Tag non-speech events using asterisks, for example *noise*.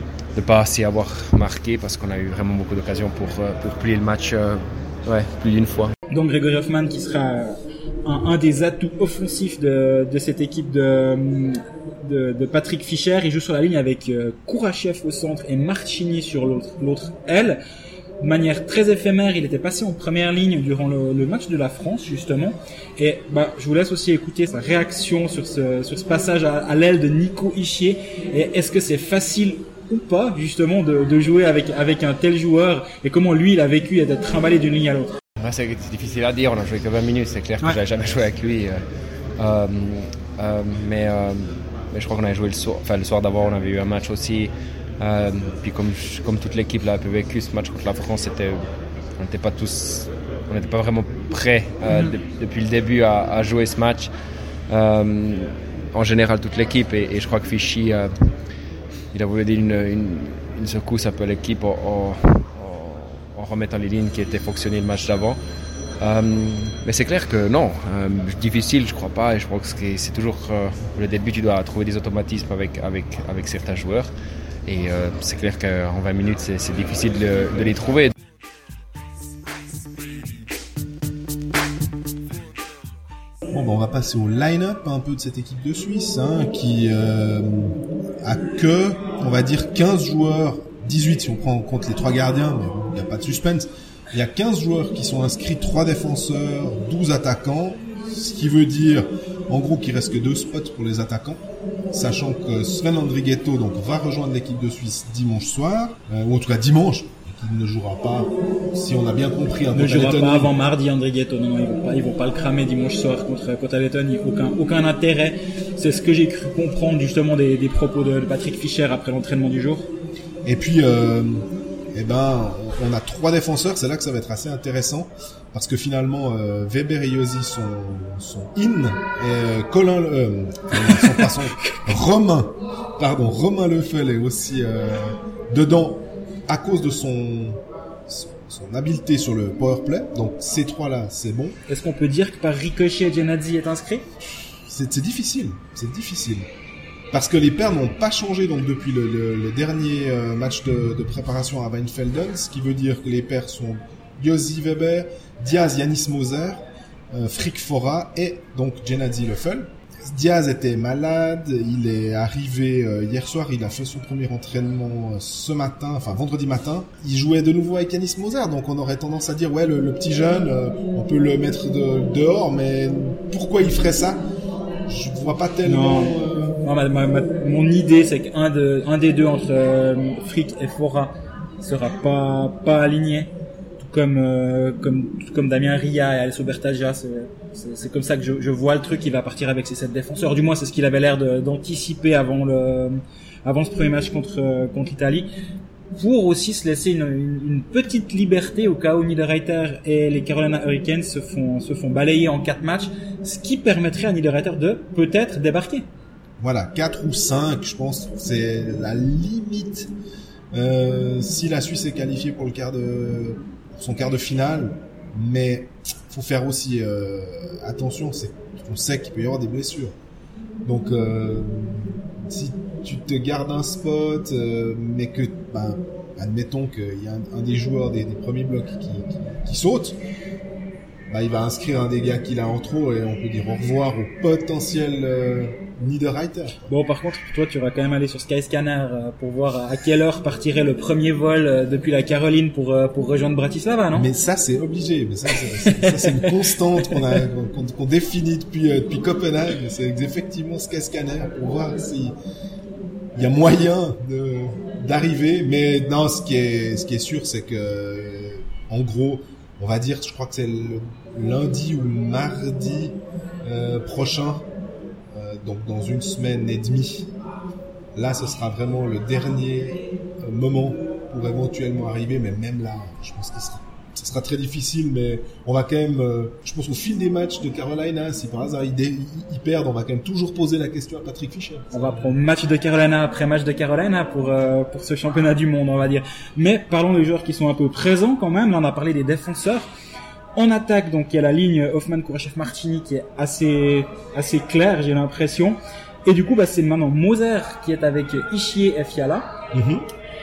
ne pas assez avoir marqué parce qu'on a eu vraiment beaucoup d'occasions pour, euh, pour plier le match ouais, plus d'une fois. Donc Grégory Hoffman qui sera un, des atouts offensifs de, de cette équipe de, de, de, Patrick Fischer. Il joue sur la ligne avec Kourachev au centre et Marchini sur l'autre aile de manière très éphémère, il était passé en première ligne durant le, le match de la France justement. Et bah, je vous laisse aussi écouter sa réaction sur ce, sur ce passage à, à l'aile de Nico Ischier. Et est-ce que c'est facile ou pas justement de, de, jouer avec, avec un tel joueur et comment lui il a vécu d'être trimballé d'une ligne à l'autre C'est difficile à dire, on a joué que 20 minutes, c'est clair que ouais. j'avais jamais joué avec lui. Euh, euh, euh mais, euh, mais je crois qu'on avait joué le soir, enfin le soir d'avant, on avait eu un match aussi puis comme, comme toute l'équipe l'a vécu, ce match contre la France, c'était, on n'était pas tous, on n'était pas vraiment prêts euh, mm -hmm. de, depuis le début à, à, jouer ce match. En général, toute l'équipe et, et, je crois que Fichy, il a voulu dire une, secousse un peu à l'équipe en, remettant les lignes qui étaient fonctionnées le match d'avant. Euh, mais c'est clair que non, euh, difficile, je crois pas. Et je crois que c'est toujours euh, le début, tu dois trouver des automatismes avec, avec, avec certains joueurs. Et c'est clair qu'en 20 minutes, c'est difficile de, les trouver. Bon, ben on va passer au line-up un peu de cette équipe de Suisse, hein, qui a que, on va dire, 15 joueurs, 18 si on prend en compte les trois gardiens, mais il n'y a pas de suspense. Il y a 15 joueurs qui sont inscrits, 3 défenseurs, 12 attaquants, ce qui veut dire en gros qu'il reste que deux spots pour les attaquants sachant que Sven Andrighetto donc va rejoindre l'équipe de Suisse dimanche soir, euh, ou en tout cas dimanche. Il ne jouera pas, si on a bien compris. Il ne jouera pas avant mardi, Andrighetto. Non, non, ils vont pas, ils vont pas le cramer dimanche soir contre contre Lettonie. Aucun aucun intérêt. C'est ce que j'ai cru comprendre justement des, des propos de Patrick Fischer après l'entraînement du jour. Et puis, euh, eh ben, on a trois défenseurs. C'est là que ça va être assez intéressant parce que finalement euh, Weber et Yossi sont, sont in et euh, Colin euh, sont pas son, *laughs* Romain pardon Romain Lefel est aussi euh, dedans à cause de son son habileté sur le power play donc ces trois là c'est bon. Est-ce qu'on peut dire que par ricochet Genadzi est inscrit? C'est difficile. C'est difficile. Parce que les paires n'ont pas changé donc depuis le, le, le dernier euh, match de, de préparation à Weinfelden ce qui veut dire que les paires sont Yossi Weber Diaz, Yanis Moser, euh, Frick Fora et donc Gennady Leffel. Diaz était malade, il est arrivé euh, hier soir, il a fait son premier entraînement euh, ce matin, enfin vendredi matin. Il jouait de nouveau avec Yanis Moser, donc on aurait tendance à dire ouais le, le petit jeune, euh, on peut le mettre de, dehors, mais pourquoi il ferait ça? Je vois pas tellement. Non. non ma, ma, ma, mon idée c'est qu'un de, un des deux entre Frick et Fora sera pas pas aligné comme euh, comme comme Damien Ria et Alessio Bertaggia c'est c'est comme ça que je, je, vois le truc il va partir avec ses sept défenseurs. Du moins c'est ce qu'il avait l'air d'anticiper avant le avant ce premier match contre euh, contre l'Italie. Pour aussi se laisser une, une, petite liberté au cas où Niederreiter et les Carolina Hurricanes se font se font balayer en quatre matchs ce qui permettrait à Niederreiter de peut-être débarquer. Voilà, 4 ou 5, je pense, c'est la limite. Euh, si la Suisse est qualifiée pour le quart de son quart de finale, mais faut faire aussi euh, attention, c'est on sait qu'il peut y avoir des blessures. Donc euh, si tu te gardes un spot, euh, mais que ben, admettons qu'il y a un, des joueurs des, premiers blocs qui, saute, bah, il va inscrire un des gars qu'il a en trop et on peut dire au revoir au potentiel euh, Niederreiter. Bon, par contre, toi, tu vas quand même aller sur Skyscanner euh, pour voir à quelle heure partirait le premier vol euh, depuis la Caroline pour euh, pour rejoindre Bratislava, non? Mais ça, c'est obligé. Mais ça, c'est une constante qu'on a qu'on définit depuis depuis Copenhague. C'est effectivement Skyscanner pour voir si il y a moyen de d'arriver. Mais non, ce qui est ce qui est sûr, c'est que en gros, on va dire, je crois que c'est le lundi ou mardi prochain donc dans une semaine et demie. Là, ce sera vraiment le dernier euh, moment pour éventuellement arriver, mais même là, je pense que ce sera très difficile, mais on va quand même, euh, je pense au fil des matchs de Carolina, si par hasard ils, perdent, on va quand même toujours poser la question à Patrick Fischer. On va prendre match de Carolina après match de Carolina pour euh, pour ce championnat du monde, on va dire. Mais parlons des joueurs qui sont un peu présents quand même. Là, on a parlé des défenseurs. En attaque, donc il y a la ligne Hoffman, Kourachev, Martini qui est assez assez claire, j'ai l'impression. Et du coup, bah, c'est maintenant Moser qui est avec Ishier et Fiala. Mhm.